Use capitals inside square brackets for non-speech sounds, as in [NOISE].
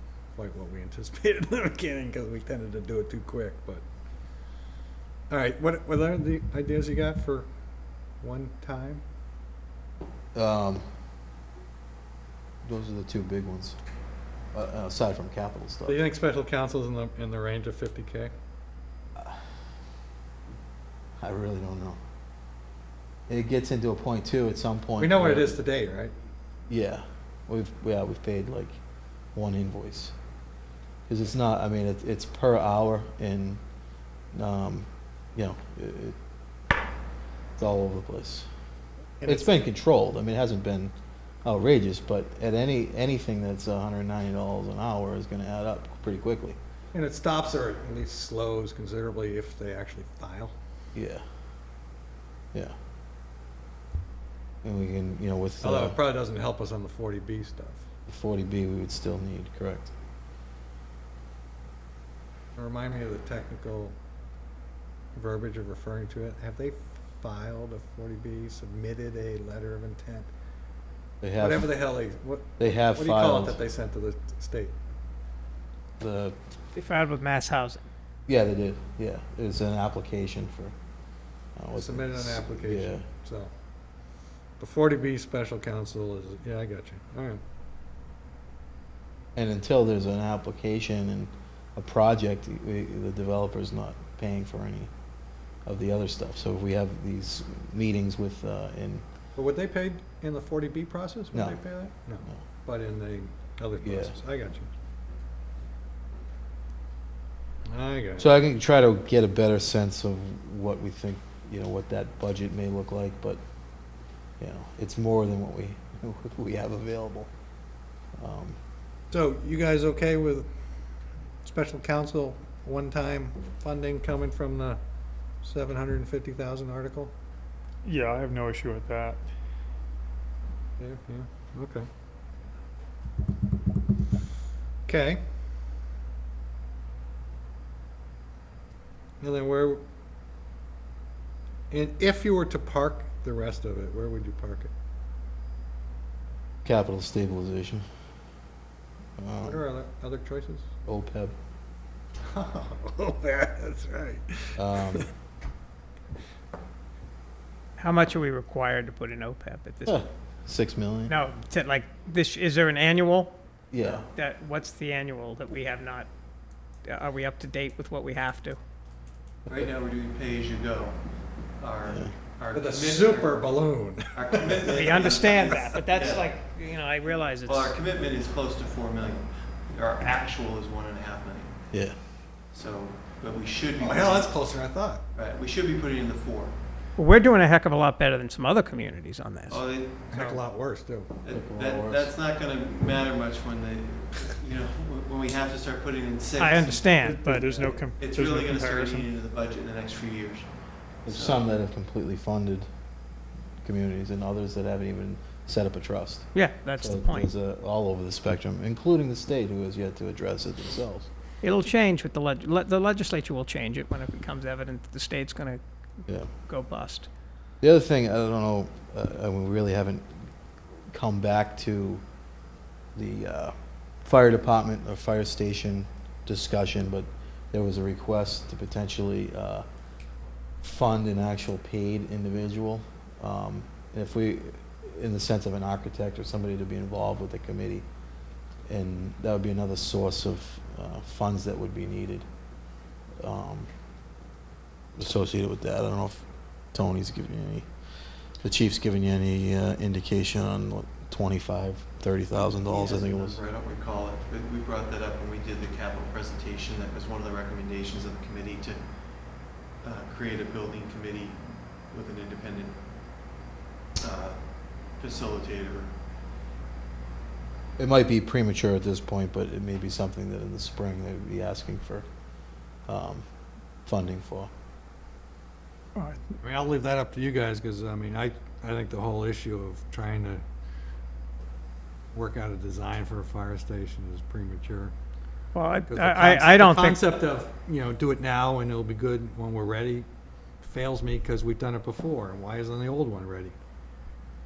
quite what we [LAUGHS] anticipated in the beginning, because we tended to do it too quick, but. All right, what, what are the ideas you got for one time? Um, Those are the two big ones, uh, aside from capital stuff. Do you think special counsel's in the, in the range of fifty K? I really don't know. It gets into a point too, at some point. We know what it where- is today, right? Yeah, we've, yeah, we've paid like one invoice. Because it's not, I mean, it's, it's per hour and, um, you know, it, it- it's all over the place. And It's been controlled, I mean, it hasn't been outrageous, but at any, anything that's hundred and ninety dollars an hour is gonna add up pretty quickly. And it stops or at least slows considerably if they actually file. Yeah. Yeah. And we can, you know, with Although uh, it probably doesn't help us on the forty B stuff. the 40B, we would still need, correct? Remind me of the technical verbiage of referring to it. Have they filed a forty B, submitted a letter of intent? They Whatever have, the hell they, what, they have what do you call it that filed they sent to the state? the, They filed with Mass Housing. yeah, they did, yeah. It's an application for. uh, what- Submitted an s- application, so. The forty B special counsel is, yeah, I got you, all right. Yeah, and until there's an application and a project, y- y- the developer's not paying for any of the other stuff. So if we have these meetings with, uh, in, But were they paid in the forty B process? Would No. they pay that? No, No. but in the other Yeah. process, I got you. I got you. So I can try to get a better sense of what we think, you know, what that budget may look like, but, you know, it's more than what we, [LAUGHS] what we have available. Um, So you guys okay with special counsel, one-time funding coming from the seven hundred and fifty thousand article? Yeah, I have no issue with that. Yeah, yeah, okay. Okay. And then where, and if you were to park the rest of it, where would you park it? Capital stabilization. Um, What are other, other choices? OPEB. [LAUGHS] Oh, that's right. [LAUGHS] Um, How much are we required to put in OPEB at this? huh, Six million? No, to like this, is there an annual? Yeah, That, what's the annual that we have not, uh, are we up to date with what we have to? Right now, we're doing pay-as-you-go. Our, Yeah. our. With a commitment- super balloon. Our [LAUGHS] commitment. We understand that, but that's Yeah. like, you know, I realize it's, Well, our commitment is close to four million. Our actual is one and a half million. yeah. So, but we should be. Oh, hell, that's closer than I thought. Right, we should be putting in the four. Well, we're doing a heck of a lot better than some other communities on this. Oh, they- Heck, a lot worse, too. that, that, that's not gonna matter much when they, you know, when- when we have to start putting in six. I understand, But but there's no com- It's there's no really gonna start comparison. eating into the budget in the next few years. There's So- some that have completely funded communities and others that haven't even set up a trust. yeah, that's So the point. There's a, all over the spectrum, including the state who has yet to address it themselves. It'll change with the leg, le- the legislature will change it when it becomes evident that the state's gonna Yeah. go bust. The other thing, I don't know, uh, uh, we really haven't come back to the uh, fire department or fire station discussion, but there was a request to potentially uh, fund an actual paid individual. Um, and If we, in the sense of an architect or somebody to be involved with the committee, and that would be another source of uh, funds that would be needed um, associated with that. I don't know if Tony's giving you any, the chief's giving you any uh, indication on what, twenty-five, thirty thousand dollars, I He has think a it was. number, I don't recall it, but we brought that up when we did the capital presentation. That was one of the recommendations of the committee to uh, create a building committee with an independent uh, facilitator. It might be premature at this point, but it may be something that in the spring they would be asking for, um, funding for. All right. I mean, I'll leave that up to you guys, because, I mean, I, I think the whole issue of trying to work out a design for a fire station is premature. Well, I, 'Cause the I, conce- I- I don't the think, Concept of, you know, do it now and it'll be good when we're ready fails me, because we've done it before, and why isn't the old one ready?